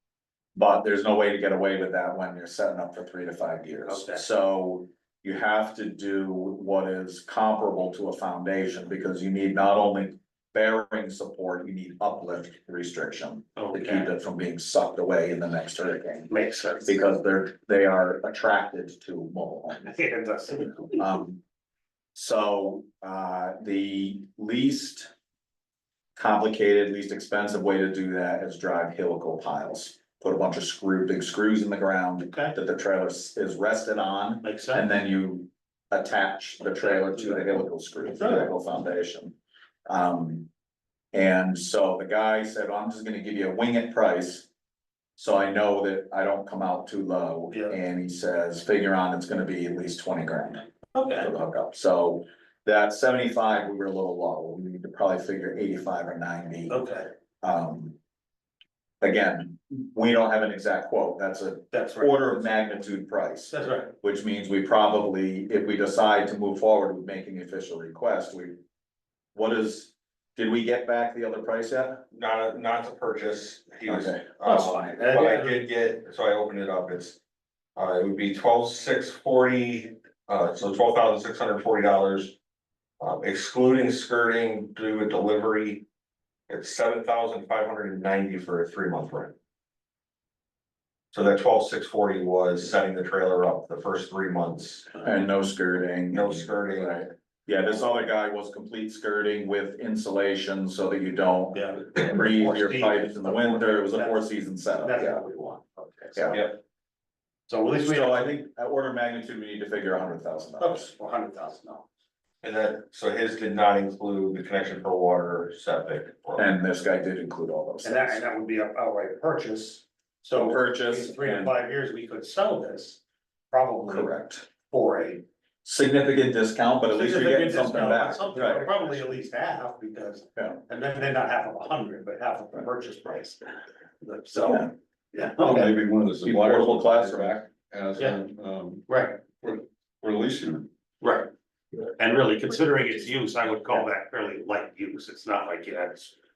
But there's no way to get away with that when you're setting up for three to five years. Okay. So you have to do what is comparable to a foundation because you need not only bearing support, you need uplift restriction to keep okay, it from being sucked away in the next hurricane. Oh, makes sense. Because they're, they are attracted to mobile homes. It does. Um, so, uh, the least complicated, least expensive way to do that is drive helical piles. Put a bunch of screw, big screws in the ground Okay, that the trailer s- is rested on, makes sense. and then you attach the trailer to the helical screw, the helical foundation. Um, and so the guy said, I'm just gonna give you a wing it price. So I know that I don't come out too low, Yeah. and he says, figure on, it's gonna be at least twenty grand Okay, for the hookup, so that seventy-five, we were a little low, we need to probably figure eighty-five or ninety, okay, um. Again, we don't have an exact quote, that's a that's right, order of magnitude price, that's right, which means we probably, if we decide to move forward with making the official request, we. What is, did we get back the other price yet? Not, not to purchase, he was. Okay, um, fine. But I did get, so I opened it up, it's, uh, it would be twelve six forty, uh, so twelve thousand six hundred forty dollars. Um, excluding skirting due to delivery, it's seven thousand five hundred and ninety for a three month rent. So that twelve six forty was setting the trailer up the first three months, And no skirting. no skirting. Right. Yeah, this other guy was complete skirting with insulation so that you don't yeah, breathe your pipes in the winter, it was a four season setup, that's yeah. what we want, okay. so- Yeah, So at least we have so I think at order of magnitude, we need to figure a hundred thousand dollars. a hundred thousand dollars. And that, so his did not include the connection for water, septic. or- And this guy did include all those And that, and things. that would be an outright purchase, So so purchase in three to and, five years, we could sell this probably correct, for a significant discount, but at least you're getting Significant something discount on back, something, right? Probably at least half, because, Yeah. and then they're not half of a hundred, but half of the purchase price. Yeah. So, yeah, Well, okay, Maybe one of the Be suppliers. portable will classroom. back As, Yeah. an, um, right, we're leasing it. right. And really, considering its use, I would call that fairly light use, it's not like you had